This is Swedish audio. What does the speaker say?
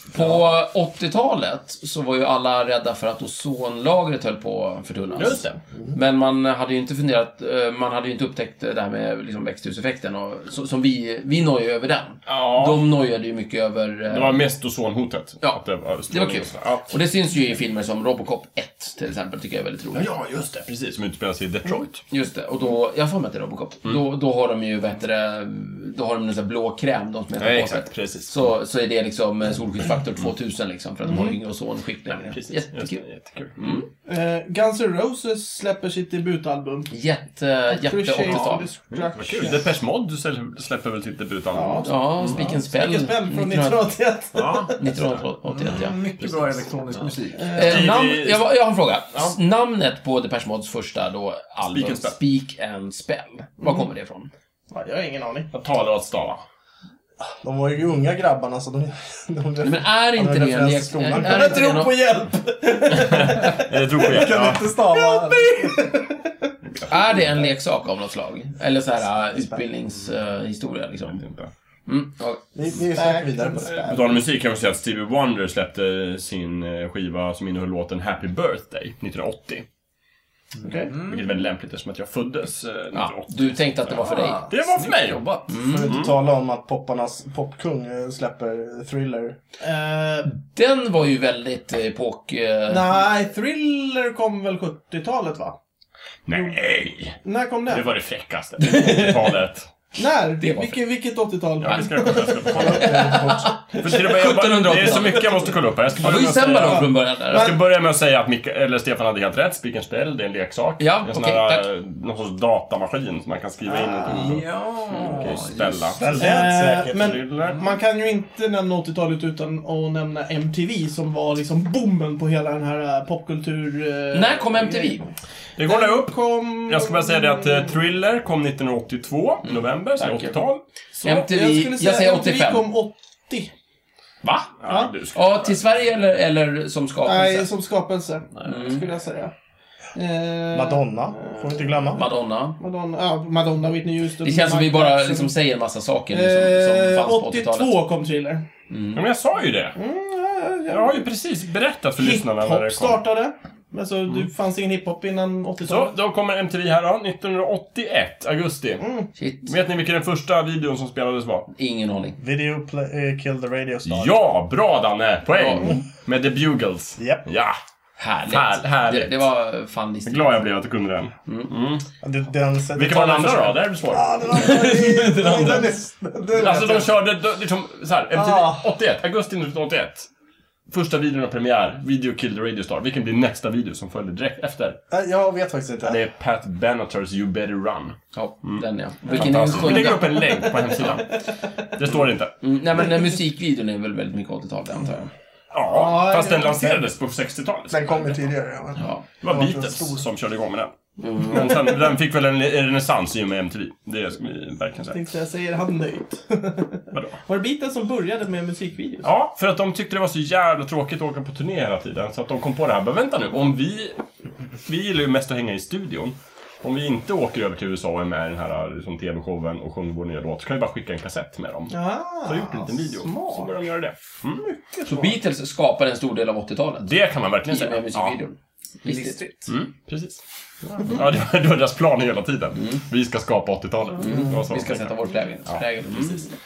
På 80-talet så var ju alla rädda för att ozonlagret höll på att förtunnas. Just det. Men man hade ju inte funderat, eh, man hade ju inte upptäckt det här med liksom växthuseffekten och så, som vi, vi nojade över den. Ja. De nojade ju mycket över... eh, Det var mest ozonhotet. Ja, Att det var, det var kul. Ja. Och det syns ju i filmer som Robocop 1 till exempel, tycker jag är väldigt roligt. ja, just det. Precis, som utspelar sig i Detroit. Just det, och då, jag har för mig att det är Robocop. Mm. Då, då har de ju, vad heter det, då har de en sån här blå kräm, de som heter Nej, på exakt, sig. precis. Mm. Så, så är det liksom eh, solskyddsfaktor 2000 liksom, för att de har ju ingen ozonskikt längre. Mm. Precis. Just det, Jättekul. jättekul. Mm. Eh, Guns N' Roses släpper sitt debutalbum. Jätte, jätte Mm, Appreciate 80-tal. Destruction. Vad kul. Depeche Mode släpper- släpper väl sitt debutalbum Ja. också? Ja, Speak and Spell. Vilket spel från 1981. Ja. 1981, ja. Mycket bra elektronisk musik. Eh, namn, Stevie- jag, jag har en fråga. S- Namnet på Depeche Modes första då, album, Speak and Spell. Speak and Spell. Var kommer det ifrån? Ja, jag har ingen aning. Jag talar att stava. De var ju unga grabbarna så de... de Men är inte hade det en referens lek... till skolan. är- är Jag inte det tror någon- på hjälp! Jag tror på det. kan Ja. inte stava. Är det en leksak av något slag? Eller så här äh, utbildningshistoria liksom? Mm. ja. Vi, vi söker vidare på det. På tal om musik kan vi säga att Stevie Wonder släppte sin eh, skiva som innehöll låten Happy Birthday 1980. Okej. Vilket är väldigt lämpligt eftersom att jag föddes eh, 1980. Ja, du tänkte att det var för dig? Mm. Det var för mig! Jobbat. För att inte tala om att popparnas popkung eh, släpper Thriller. Eh, Den var ju väldigt eh, epok... eh, nej, Thriller kom väl 70-talet va? Nej! När kom den? Det var det fräckaste. 80-talet. När? Det var Vilket, vilket 80-tal? Ja, det ska jag kolla. Jag ska kolla upp det. För till att börja med- 1780. Det är så mycket jag måste kolla upp här. Jag ska Det var ju sämre då börja med att säga- från början där. Jag ska börja med att säga att Mika, eller Stefan hade helt rätt. Speak and spell, det är en leksak. Ja, en sån okej, här, tack. eh, någon sorts datamaskin som man kan skriva in någonting på. Ja, Och ställa. Den lät Eh, säkert. men Thriller. man kan ju inte nämna 80-talet utan att nämna MTV som var liksom boomen på hela den här eh, popkultur... eh, När kom MTV? Det går där upp. Kom... Jag ska bara säga det att eh, Thriller kom 1982, november, så det är 80-tal. Så, MTV, skulle jag, säga säger att 85. MTV kom 80. va? Ja. du ska- Ja, till Sverige eller, eller som skapelse? Nej, som skapelse. Mm. Skulle jag säga. Eh, Madonna, får vi inte glömma. Madonna. Madonna, ja, Madonna Whitney Houston. Det känns som vi Michael bara Jackson. liksom säger en massa saker liksom, som Eh, fanns på 80-talet. 82 kom Thriller. Ja, Men jag sa ju det. Jag har ju precis berättat för lyssnarna när Hiphop det kom. Mm. startade. Alltså, det fanns ingen hiphop innan Så, 80-talet. då kommer MTV här då. 1981, augusti. Shit. Vet ni vilken den första videon som spelades var? Ingen aning. Video play, eh, Kill the Radio Star. Ja, bra Danne! Poäng! Med The Bugles. Japp. Ja! Härligt. Här- härligt. Det, det var fan Vad listigt. Glad jag blev att du kunde den. Den, den, den, Vilka var den andra då? Det här blir svårt. Ja, den andra är... den andra. Den är, den Alltså de är, körde de, liksom såhär, MTV Ah. 81, augusti 1981. Första videon har premiär, Video Kill the Radio Star. Vilken blir nästa video som följer direkt efter? Nej, jag vet faktiskt inte. Det är Pat Benaters You Better Run. Ja, den ja. Vilken är Mm. Fantastiskt. Vi lägger sjunga. upp en länk på hemsidan. Det står det inte. Mm, nej men eh, musikvideon är väl väldigt mycket 80-tal antar jag. Ja, Ja, fast den det- lanserades på 60-talet. Den kom ju tidigare. Ja. men- Ja. Det var Det var en Beatles stor- som körde igång med den. Mm. Men sen, den fick väl en renässans i och med MTV. Det ska vi verkligen säga. Tänkte jag, säger han nöjt. Vadå? Var det Beatles som började med musikvideos? Ja, för att de tyckte det var så jävla tråkigt att åka på turné hela tiden. Så att de kom på det här. Men vänta nu, om vi... Vi gillar ju mest att hänga i studion. Om vi inte åker över till USA och är med i den här liksom, TV-showen och sjunger vår nya låt så kan vi bara skicka en kassett med dem. Ah, Så har jag gjort en liten video. Så Smart. börjar de göra det. Mm. Så Beatles skapade en stor del av 80-talet. Det kan man verkligen I säga. med musikvideon. Visst. Listigt. Mm, precis. Ja, det var, det var deras plan hela tiden. Vi ska skapa 80-talet. Det var så Mm. Vi de ska tänkte. sätta vår prägel. prägel. Precis.